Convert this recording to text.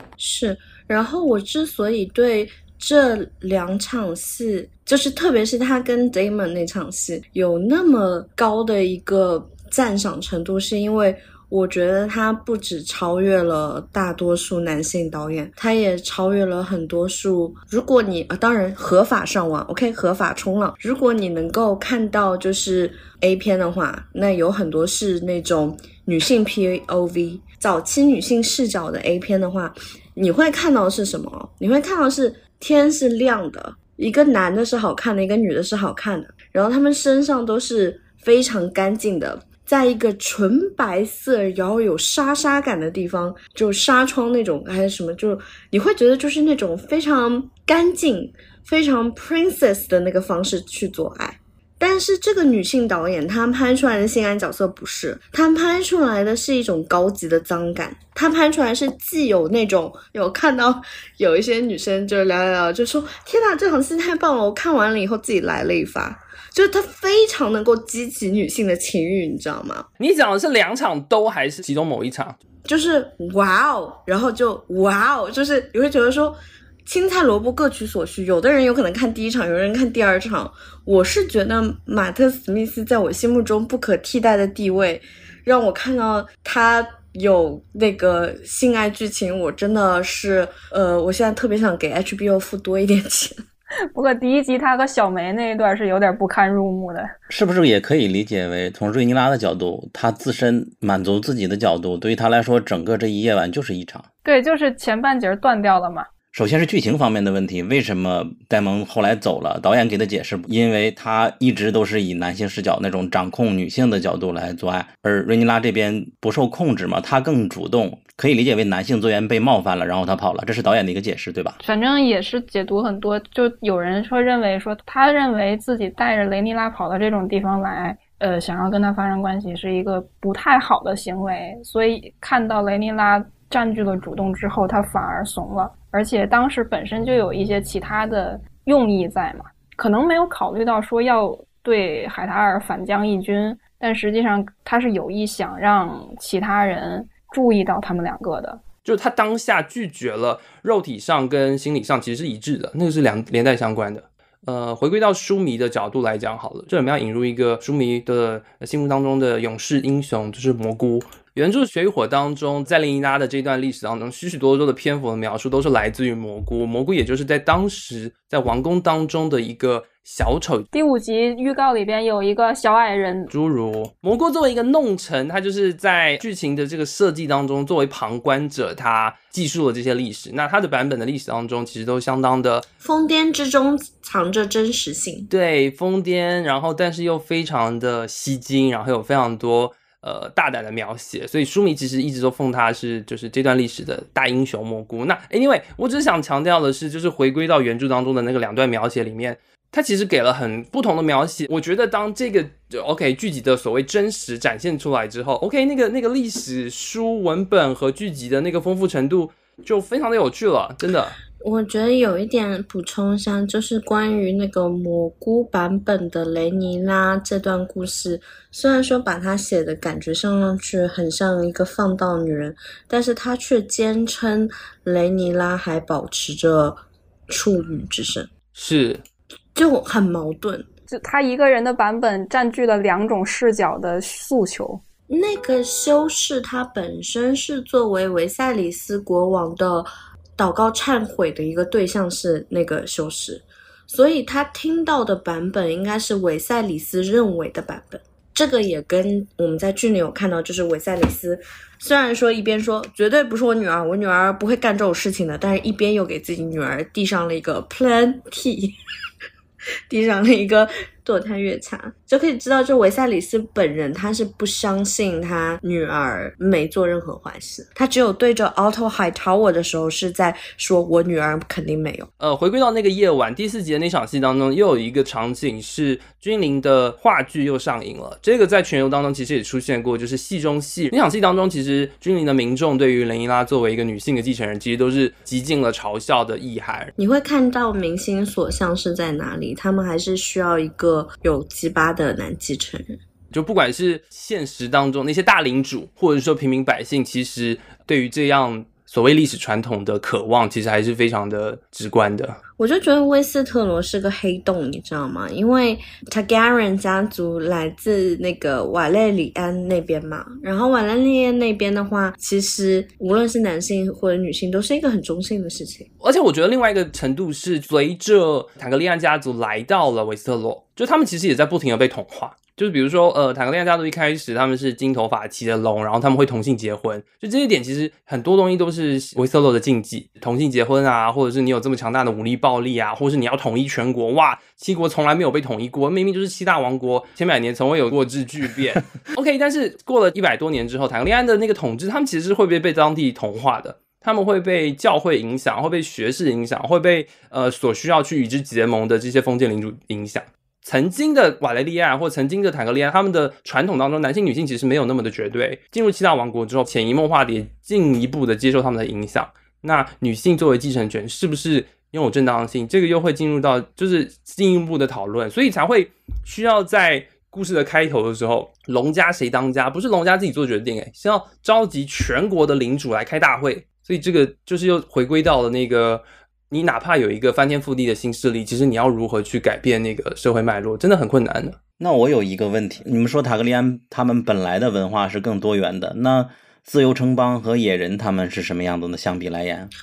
是，然后我之所以对这两场戏，就是特别是他跟 Damon 那场戏，有那么高的一个赞赏程度，是因为我觉得他不止超越了大多数男性导演，他也超越了很多数。如果你啊，当然合法上网，OK，合法冲浪。如果你能够看到就是 A 片的话，那有很多是那种女性 POV，早期女性视角的 A 片的话，你会看到是什么？你会看到是。天是亮的，一个男的是好看的，一个女的是好看的，然后他们身上都是非常干净的，在一个纯白色，然后有沙沙感的地方，就纱窗那种还是什么，就你会觉得就是那种非常干净、非常 princess 的那个方式去做爱。但是这个女性导演她拍出来的性爱角色不是，她拍出来的是一种高级的脏感。她拍出来是既有那种有看到有一些女生就聊聊聊，就说天哪，这场戏太棒了！我看完了以后自己来了一发，就是他非常能够激起女性的情欲，你知道吗？你讲的是两场都还是其中某一场？就是哇哦，然后就哇哦，就是你会觉得说。青菜萝卜各取所需，有的人有可能看第一场，有人看第二场。我是觉得马特·史密斯在我心目中不可替代的地位，让我看到他有那个性爱剧情，我真的是，呃，我现在特别想给 HBO 付多一点钱。不过第一集他和小梅那一段是有点不堪入目的，是不是也可以理解为从瑞尼拉的角度，他自身满足自己的角度，对于他来说，整个这一夜晚就是一场。对，就是前半截断掉了嘛。首先是剧情方面的问题，为什么戴蒙后来走了？导演给的解释，因为他一直都是以男性视角那种掌控女性的角度来做爱，而瑞尼拉这边不受控制嘛，他更主动，可以理解为男性资源被冒犯了，然后他跑了，这是导演的一个解释，对吧？反正也是解读很多，就有人说认为说他认为自己带着雷尼拉跑到这种地方来，呃，想要跟他发生关系是一个不太好的行为，所以看到雷尼拉占据了主动之后，他反而怂了。而且当时本身就有一些其他的用意在嘛，可能没有考虑到说要对海塔尔反将一军，但实际上他是有意想让其他人注意到他们两个的。就是他当下拒绝了肉体上跟心理上其实是一致的，那个是两连带相关的。呃，回归到书迷的角度来讲好了，这里面要引入一个书迷的心目当中的勇士英雄，就是蘑菇。原著《血与火》当中，在林依拉的这段历史当中，许许多多的篇幅的描述都是来自于蘑菇。蘑菇也就是在当时在王宫当中的一个小丑。第五集预告里边有一个小矮人，侏儒。蘑菇作为一个弄臣，他就是在剧情的这个设计当中，作为旁观者，他记述了这些历史。那他的版本的历史当中，其实都相当的疯癫之中藏着真实性。对，疯癫，然后但是又非常的吸睛，然后有非常多。呃，大胆的描写，所以书迷其实一直都奉他是就是这段历史的大英雄蘑菇。那 anyway，我只是想强调的是，就是回归到原著当中的那个两段描写里面，他其实给了很不同的描写。我觉得当这个 OK 剧集的所谓真实展现出来之后，OK 那个那个历史书文本和剧集的那个丰富程度就非常的有趣了，真的。我觉得有一点补充一下，就是关于那个蘑菇版本的雷尼拉这段故事，虽然说把它写的感觉上去很像一个放荡女人，但是她却坚称雷尼拉还保持着处女之身，是，就很矛盾。就她一个人的版本占据了两种视角的诉求。那个修士他本身是作为维赛里斯国王的。祷告忏悔的一个对象是那个修士，所以他听到的版本应该是韦塞里斯认为的版本。这个也跟我们在剧里有看到，就是韦塞里斯虽然说一边说绝对不是我女儿，我女儿不会干这种事情的，但是一边又给自己女儿递上了一个 Plan T，递上了一个。堕胎越差，就可以知道，就维赛里斯本人他是不相信他女儿没做任何坏事，他只有对着 Auto High Tower 的时候是在说，我女儿肯定没有。呃，回归到那个夜晚第四集的那场戏当中，又有一个场景是君临的话剧又上映了。这个在全游当中其实也出现过，就是戏中戏。那场戏当中，其实君临的民众对于雷伊拉作为一个女性的继承人，其实都是极尽了嘲笑的意涵。你会看到明星所向是在哪里？他们还是需要一个。有鸡巴的男继承人，就不管是现实当中那些大领主，或者说平民百姓，其实对于这样所谓历史传统的渴望，其实还是非常的直观的。我就觉得威斯特罗是个黑洞，你知道吗？因为 Targaryen 家族来自那个瓦雷里安那边嘛，然后瓦雷里安那边的话，其实无论是男性或者女性，都是一个很中性的事情。而且我觉得另外一个程度是，随着坦格利安家族来到了维斯特洛，就他们其实也在不停的被同化。就是比如说，呃，坦格利亚家族一开始他们是金头发、骑着龙，然后他们会同性结婚。就这一点，其实很多东西都是维瑟洛的禁忌，同性结婚啊，或者是你有这么强大的武力暴力啊，或者是你要统一全国，哇，七国从来没有被统一过，明明就是七大王国，千百年从未有过之巨变。OK，但是过了一百多年之后，坦格利安的那个统治，他们其实是会被被当地同化的，他们会被教会影响，会被学士影响，会被呃所需要去与之结盟的这些封建领主影响。曾经的瓦雷利亚或曾经的坦格利亚，他们的传统当中，男性女性其实没有那么的绝对。进入七大王国之后，潜移默化的进一步的接受他们的影响。那女性作为继承权，是不是拥有正当性？这个又会进入到就是进一步的讨论，所以才会需要在故事的开头的时候，龙家谁当家？不是龙家自己做决定，诶，是要召集全国的领主来开大会。所以这个就是又回归到了那个。你哪怕有一个翻天覆地的新势力，其实你要如何去改变那个社会脉络，真的很困难的。那我有一个问题，你们说塔格利安他们本来的文化是更多元的，那自由城邦和野人他们是什么样子呢？相比来言，